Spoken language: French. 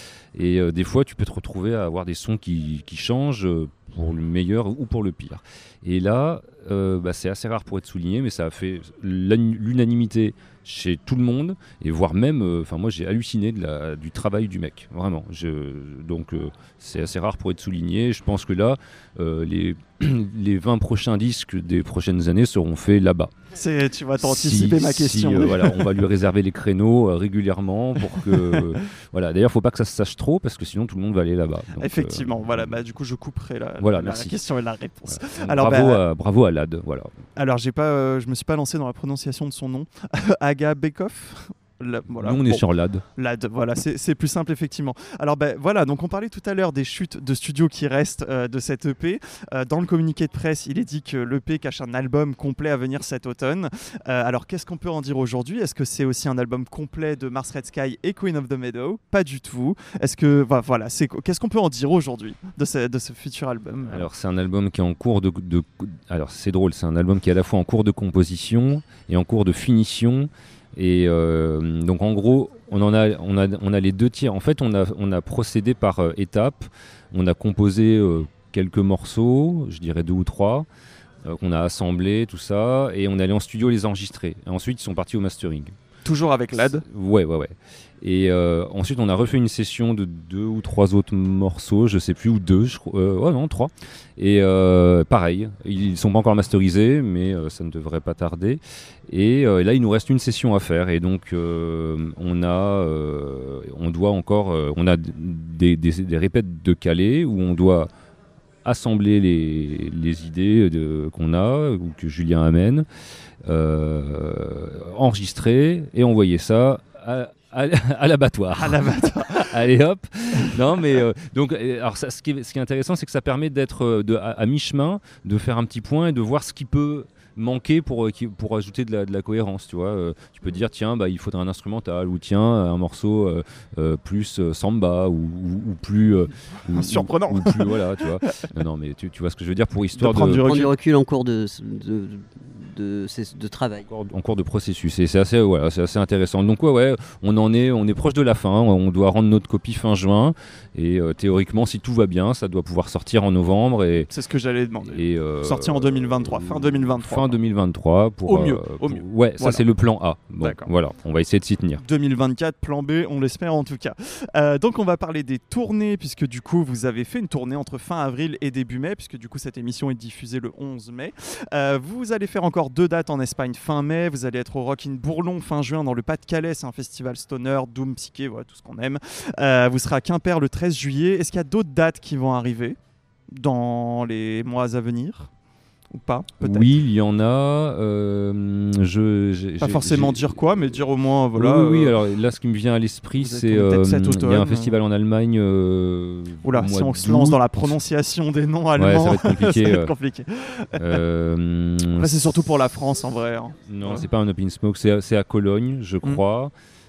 Et euh, des fois, tu peux te retrouver à avoir des sons qui, qui changent euh, pour le meilleur ou pour le pire. Et là, euh, bah, c'est assez rare pour être souligné, mais ça a fait l'unanimité chez tout le monde, et voire même, euh, enfin moi j'ai halluciné de la, du travail du mec, vraiment. Je, donc euh, c'est assez rare pour être souligné. Je pense que là, les, les 20 prochains disques des prochaines années seront faits là-bas. Tu vas t'anticiper Si- ma si, question. voilà, on va lui réserver les créneaux régulièrement pour que. voilà. D'ailleurs, faut pas que ça se sache trop parce que sinon tout le monde va aller là-bas. Effectivement, voilà, bah, du coup je couperai la, Voilà, la- la merci. question et la réponse. voilà. Alors, bravo, bah, à, bravo à Alors j'ai pas, euh, je me suis pas lancé dans la prononciation de son nom. Aga Bekoff? Voilà. Nous, on est sur Lad. Lad, voilà, c'est c'est plus simple effectivement. Alors ben voilà, donc on parlait tout à l'heure des chutes de studio qui restent euh, de cette EP. Euh, dans le communiqué de presse, il est dit que l'EP cache un album complet à venir cet automne. Euh, alors qu'est-ce qu'on peut en dire aujourd'hui? Est-ce que c'est aussi un album complet de Mars Red Sky et Queen of the Meadow? Pas du tout. Est-ce que bah, voilà, c'est qu'est-ce qu'on peut en dire aujourd'hui de ce, de ce futur album? Alors, c'est un album qui est en cours de, de- Alors, c'est drôle, c'est un album qui est à la fois en cours de composition et en cours de finition. Et euh, donc, en gros, on, a, les deux tiers. En fait, on a, procédé par euh, étapes. On a composé euh, quelques morceaux, je dirais deux ou trois, qu'on a assemblés, tout ça. Et on est allé en studio les enregistrer. Ensuite, ils sont partis au mastering. Toujours avec Lad. Ouais, ouais, ouais. Et euh, ensuite, on a refait une session de deux ou trois autres morceaux, je sais plus, ou deux, je crois. Euh, ouais, non, trois. Et euh, pareil, ils sont pas encore masterisés, mais ça ne devrait pas tarder. Et là, il nous reste une session à faire. Et donc, on a, on doit encore, on a des, répètes de Calais où on doit assembler les, idées qu'on a ou que Julien amène, euh, enregistrer et envoyer ça à, l'abattoir. À. Allez hop. Non mais euh, donc euh, alors ça, ce, qui est, ce qui est intéressant c'est que ça permet d'être de, à, à mi-chemin, de faire un petit point et de voir ce qui peut manquer pour, pour ajouter de la, de la cohérence tu vois Euh, tu peux dire tiens bah il faudrait un instrumental ou tiens un morceau euh, euh, plus euh, samba ou, ou- ou plus euh, ou- Surprenant. ou, ou plus voilà tu vois non, non mais tu, tu vois ce que je veux dire pour histoire de, prendre du Prendre recul. du recul en cours de, de, de, de- de travail. en cours- en cours de processus et c'est assez voilà c'est assez intéressant donc ouais ouais on en est on est proche de la fin on doit rendre notre copie fin juin et euh, théoriquement si tout va bien ça doit pouvoir sortir en novembre et, C'est ce que j'allais demander. et euh, Sorti en 2023, fin 2023. fin 2023 pour Au mieux, euh, au pour- mieux. ouais ça c'est le plan A Bon, D'accord. voilà on va essayer de s'y tenir 2024, plan B, on l'espère en tout cas. Euh, donc on va parler des tournées, puisque du coup vous avez fait une tournée entre fin avril et début mai, puisque du coup cette émission est diffusée le 11 mai. Euh, vous allez faire encore deux dates en Espagne fin mai, vous allez être au Rock in Bourlon fin juin dans le Pas-de-Calais, c'est un festival stoner, doom, psyché, voilà tout ce qu'on aime. Euh, vous serez à Quimper le 13 juillet. Est-ce qu'il y a d'autres dates qui vont arriver dans les mois à venir? Ou pas oui il y en a euh, je Pas forcément dire quoi, mais dire au moins voilà. oui, oui, oui, euh, alors là, ce qui me vient à l'esprit, c'est euh, il y a un festival en Allemagne. euh, Oula, si on se lance dans la prononciation des noms allemands, Ouais, ça va être compliqué, compliqué. C'est surtout pour la France en vrai. hein. Non, Ouais. c'est pas un Open Smoke, c'est à Cologne, je Mm.